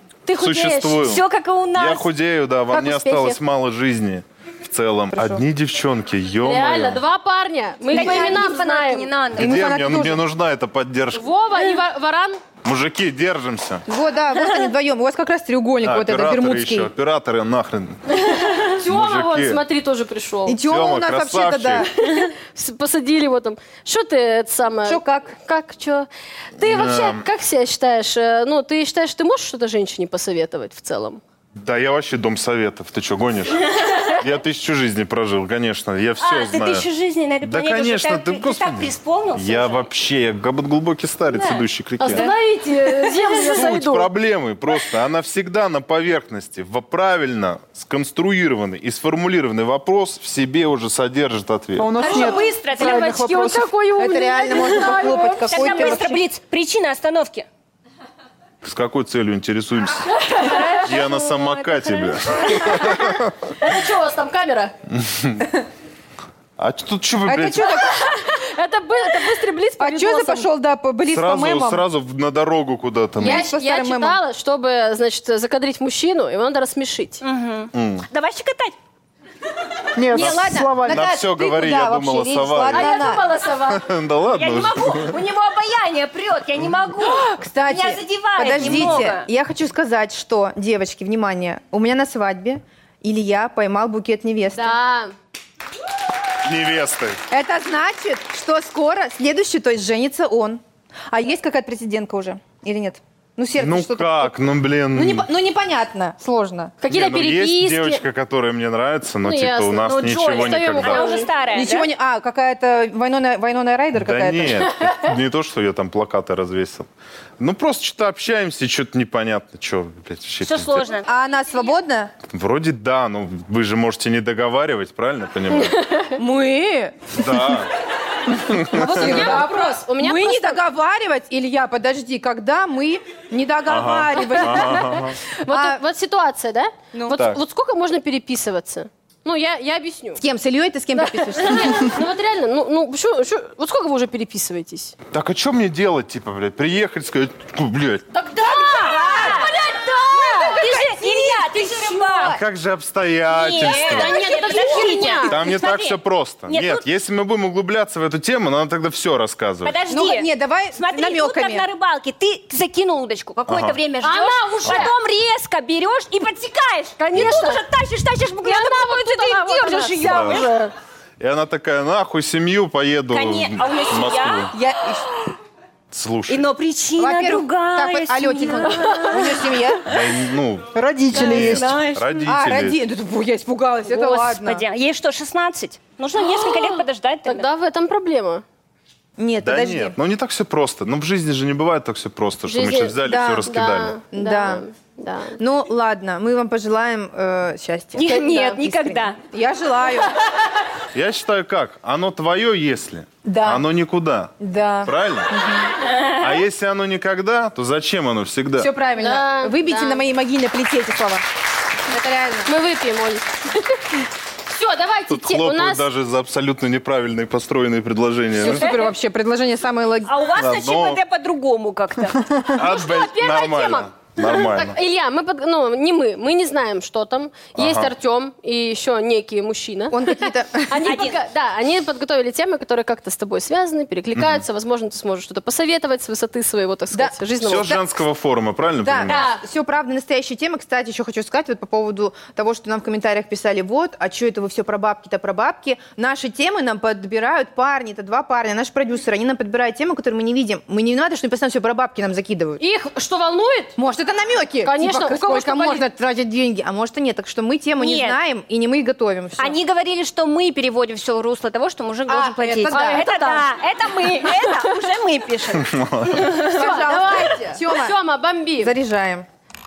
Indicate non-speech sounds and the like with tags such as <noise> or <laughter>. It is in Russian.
Ты худеешь. существую. Все как и у нас. Я худею, да, во Как мне успехи? осталось мало жизни в целом. Одни девчонки, Реально, ё-моё. два парня. Мы их по именам знаем. Не надо. И мы Где фанаты мне, Ну, мне тоже. нужна эта поддержка? Вова и Ва- Варан. Мужики, держимся. Вот, да, вот они вдвоем. У вас как раз треугольник А, вот этот, операторы бермудский. еще, операторы нахрен. Тёма, вон, Мужики. смотри, тоже пришел. И Тёма у Тёма, нас вообще-то, да. красавчик. С- Посадили его там. Что ты это самое? Чё, как? Как, чё? Ты вообще, как себя считаешь? э, Ну, ты считаешь, ты можешь что-то женщине посоветовать в целом? Да я вообще дом советов, ты что, гонишь? Я тысячу жизней прожил, конечно, я все а, ты знаю. тысячу жизней на этой Да, планете уже конечно, так- ты, ты господи. так преисполнился Я уже. вообще, я как будто глубокий старец, Да. идущий к реке. Остановите, землю <laughs> я Суть сойду. проблемы просто, она всегда на поверхности. В правильно сконструированный и сформулированный вопрос в себе уже содержит ответ. А у нас Хорошо, нет быстро, правильных девочки, Он вопросов. такой умный. Это я реально не можно знаю. похлопать какой-то Тогда быстро, вообще. Блиц, причина остановки. С какой целью интересуемся? Я на самокате. Это что у вас там, камера? А чё- тут что вы, А это блядь, что так? Это, бы- это быстрый блиц по А что ты видосам. пошел, да, по- близ по сразу, мемам? сразу в- на дорогу куда-то? ну? Я, Блиц по я старым читала, мемам. чтобы, значит, закадрить мужчину, его надо рассмешить. Давай щекотать. Нет, Не, ладно, слова нет. На Наташ, всё ты говори, куда я вообще думала, лезешь? сова. Ладно, А я она. думала, сова. ну? <laughs> Да ладно Я не уже. могу, у него обаяние прет, я не могу. Кстати, Меня задевает подождите, немного. я хочу сказать, что, девочки, внимание, у меня на свадьбе Илья поймал букет невесты. Да. Невесты. Это значит, что скоро следующий, то есть женится он. А есть какая-то президентка уже или нет? Ну, сердце Ну что-то- как, ну блин. Ну, не по- ну, непонятно, сложно. Какие-то Не, ну, переписки. Есть девочка, которая мне нравится, но Ну, типа ясно. у нас Ну, Джой, ничего что я ему никогда. Она уже старая, Ничего Э, да? не... А, какая-то Вайнона, Вайнона Райдер Да какая-то? нет, не то, что я там плакаты развесил. Ну просто что-то общаемся, что-то непонятно, что, блядь, вообще. Все пиздец. сложно. А она свободна? Вроде да, но вы же можете не договаривать, правильно <laughs> понимаю? Мы? Да. А Вот у меня вопрос. У меня мы не просто- договаривать, Илья, подожди, когда мы не договаривать? Вот, А- вот ситуация, да? Ну. вот, Так. вот сколько можно переписываться? Ну, я, я объясню. С кем? С Ильей ты с кем переписываешься? Нет, ну вот реально, ну, ну шо- шо- вот сколько вы уже переписываетесь? Так а что мне делать, типа, блядь, приехать, сказать, «Тьфу, блядь, А, Ты же, Илья, ты же рыбак. а как же обстоятельства? Да нет, это херня. Там не так Смотри. все просто. Нет, Нет, тут- если мы будем углубляться в эту тему, надо тогда все рассказывать. Подожди. Ну, не, давай Смотри, тут как на намеками. рыбалке. Ты закинул удочку, какое-то Ага. время ждешь, Она уже- потом резко берешь и подсекаешь. Конечно. И тут уже тащишь, тащишь, а И буквально она вот ты тут, она, вот она, держишь ее. вся уже. И она такая, нахуй семью поеду Коне- в а у неё семья? Москву. Я- Слушай, И но причина Во-первых, другая. так, э, алло, семья. телефон. У нее семья? да, ну, Родители есть. нет, родители. А, ради... да, фу, Я испугалась, это ладно. Господи, ей что, 16? Нужно несколько лет подождать А, тогда. Тогда в этом проблема. Нет, Да подожди. нет, ну не так все просто. Ну в жизни же не бывает так все просто, что мы Жизнь- сейчас взяли и да, все да. раскидали. Да, Да. да. Ну, ладно, мы вам пожелаем э, счастья. Не- Да, нет, искренне. никогда. Я желаю. Я считаю как? Оно твое, если. Да. Оно никуда. Да. Правильно? А если оно никогда, то зачем оно всегда? Все правильно. Да, Выбейте да. на моей могильной плите эти слова. Это реально. Мы выпьем, Оль. <laughs> Все, давайте. Тут те- У хлопают нас даже за абсолютно неправильные построенные предложения. Все да? супер вообще. Предложение самое логичное. А у вас на Одно. ЧПД по-другому <laughs> как-то. А, блядь, первая нормально. Нормально. Так, Илья, мы, под- ну, не мы, мы не знаем, что там. Есть Ага. Артем и еще некий мужчина. Он какие-то... Они Один. подго- да, они подготовили темы, которые как-то с тобой связаны, перекликаются. Возможно, ты сможешь что-то посоветовать с высоты своего, так Да. сказать, жизненного Все женского форума, правильно Да, понимаю? да, все правда, настоящая тема. Кстати, еще хочу сказать вот по поводу того, что нам в комментариях писали, вот, а что это вы все про бабки-то, про бабки. Наши темы нам подбирают парни, это два парня, наши продюсеры, они нам подбирают темы, которые мы не видим. Мы не надо, что они постоянно все про бабки нам закидывают. Их что волнует? Может, это намеки? Конечно, Типа, у кого сколько что можно тратить деньги, а может и нет. Так что мы тему не Нет. знаем, и не мы готовим все. <laughs> Они говорили, что мы переводим все в русло того, что мужик А, должен платить. это да. это, да. это мы, это уже мы пишем. Пожалуйста, Тёма, Сема, бомби. заряжаем.